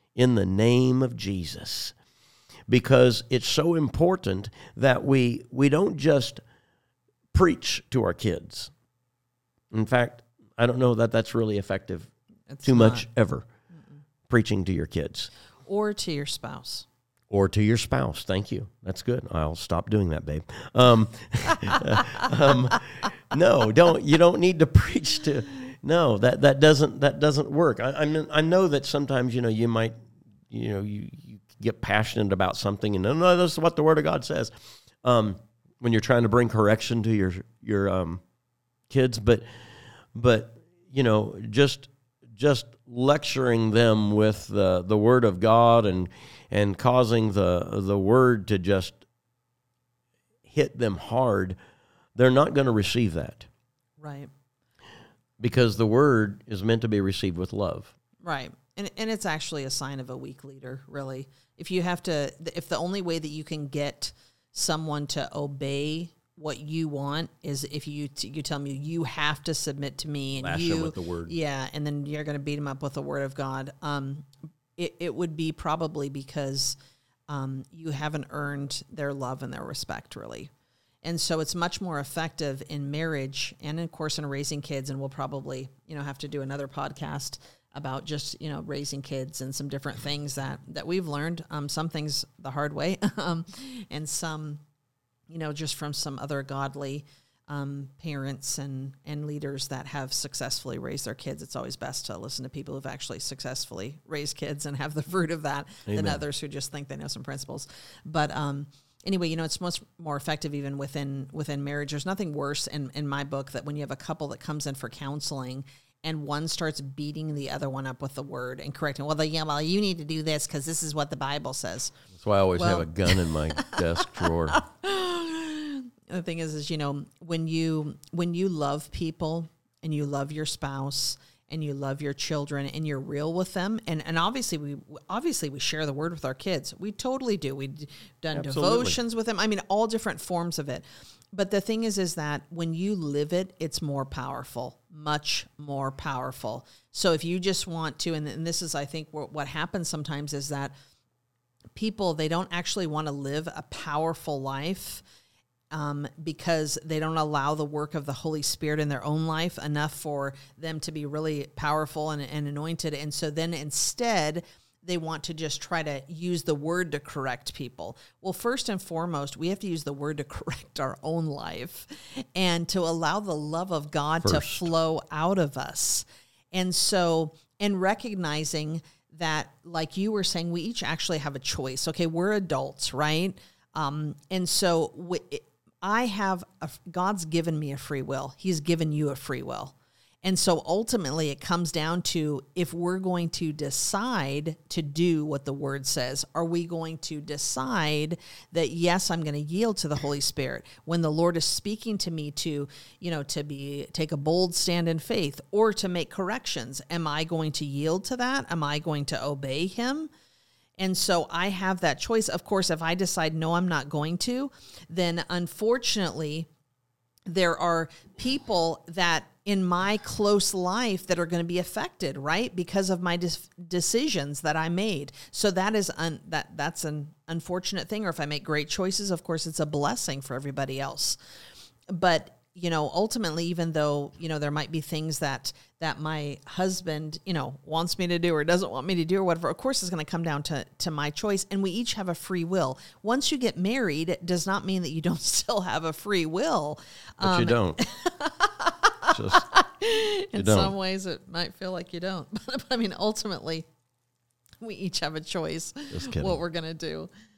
in the name of Jesus. Because it's so important that we, we don't just preach to our kids. In fact, I don't know that that's really effective It's too not. much ever, preaching to your kids Or to your spouse. Or to your spouse. Thank you. That's good. I'll stop doing that, babe. Um, um, no, don't. You don't need to preach to. No, that that doesn't that doesn't work. I, I mean, I know that sometimes you know you might, you know, you, you get passionate about something and no, no, this is what the Word of God says. Um, when you're trying to bring correction to your your um, kids, but but you know just just lecturing them with the the word of God and and causing the the word to just hit them hard, they're not going to receive that Right. because the word is meant to be received with love. Right. And and it's actually a sign of a weak leader, really. If you have to if the only way that you can get someone to obey what you want is if you t- you tell me you have to submit to me and Lash them you with the word. Yeah, and then you're going to beat them up with the word of God. Um it it would be probably because um you haven't earned their love and their respect really. And so it's much more effective in marriage and of course in raising kids and we'll probably, you know, have to do another podcast about just, you know, raising kids and some different things that that we've learned, um some things the hard way, um and some you know, just from some other godly um, parents and and leaders that have successfully raised their kids. It's always best to listen to people who've actually successfully raised kids and have the fruit of that than others who just think they know some principles. But um, anyway, you know, it's much more effective even within within marriage. There's nothing worse in in my book that when you have a couple that comes in for counseling and one starts beating the other one up with the word and correcting. Well, the, yeah, well, you need to do this because this is what the Bible says. That's why I always have a gun in my desk drawer. the thing is is you know when you when you love people and you love your spouse and you love your children and you're real with them and and obviously we obviously we share the word with our kids. We totally do. We've done Absolutely. devotions with them. I mean all different forms of it. But the thing is is that when you live it it's more powerful much more powerful. So if you just want to and, and this is i think what, what happens sometimes is that people they don't actually want to live a powerful life um, because they don't allow the work of the Holy Spirit in their own life enough for them to be really powerful and, and anointed. And so then instead, they want to just try to use the word to correct people. Well, first and foremost, we have to use the word to correct our own life and to allow the love of God to flow out of us. And so, in recognizing that, like you were saying, we each actually have a choice. Okay, we're adults, right? Um, and so, we, I have a, God's given me a free will. He's given you a free will. And so ultimately, it comes down to if we're going to decide to do what the word says, are we going to decide that, yes, I'm going to yield to the Holy Spirit when the Lord is speaking to me to, you know, to be, take a bold stand in faith or to make corrections? Am I going to yield to that? Am I going to obey Him? And so I have that choice. Of course, if I decide, no, I'm not going to, then unfortunately, there are people that in my close life that are going to be affected right because of my decisions that i made so that is un- that that's an unfortunate thing or if i make great choices of course it's a blessing for everybody else but you know ultimately even though you know there might be things that that my husband you know wants me to do or doesn't want me to do or whatever of course is going to come down to to my choice and we each have a free will once you get married it does not mean that you don't still have a free will But you um, don't. Just, in don't. some ways it might feel like you don't but i mean ultimately we each have a choice what we're going to do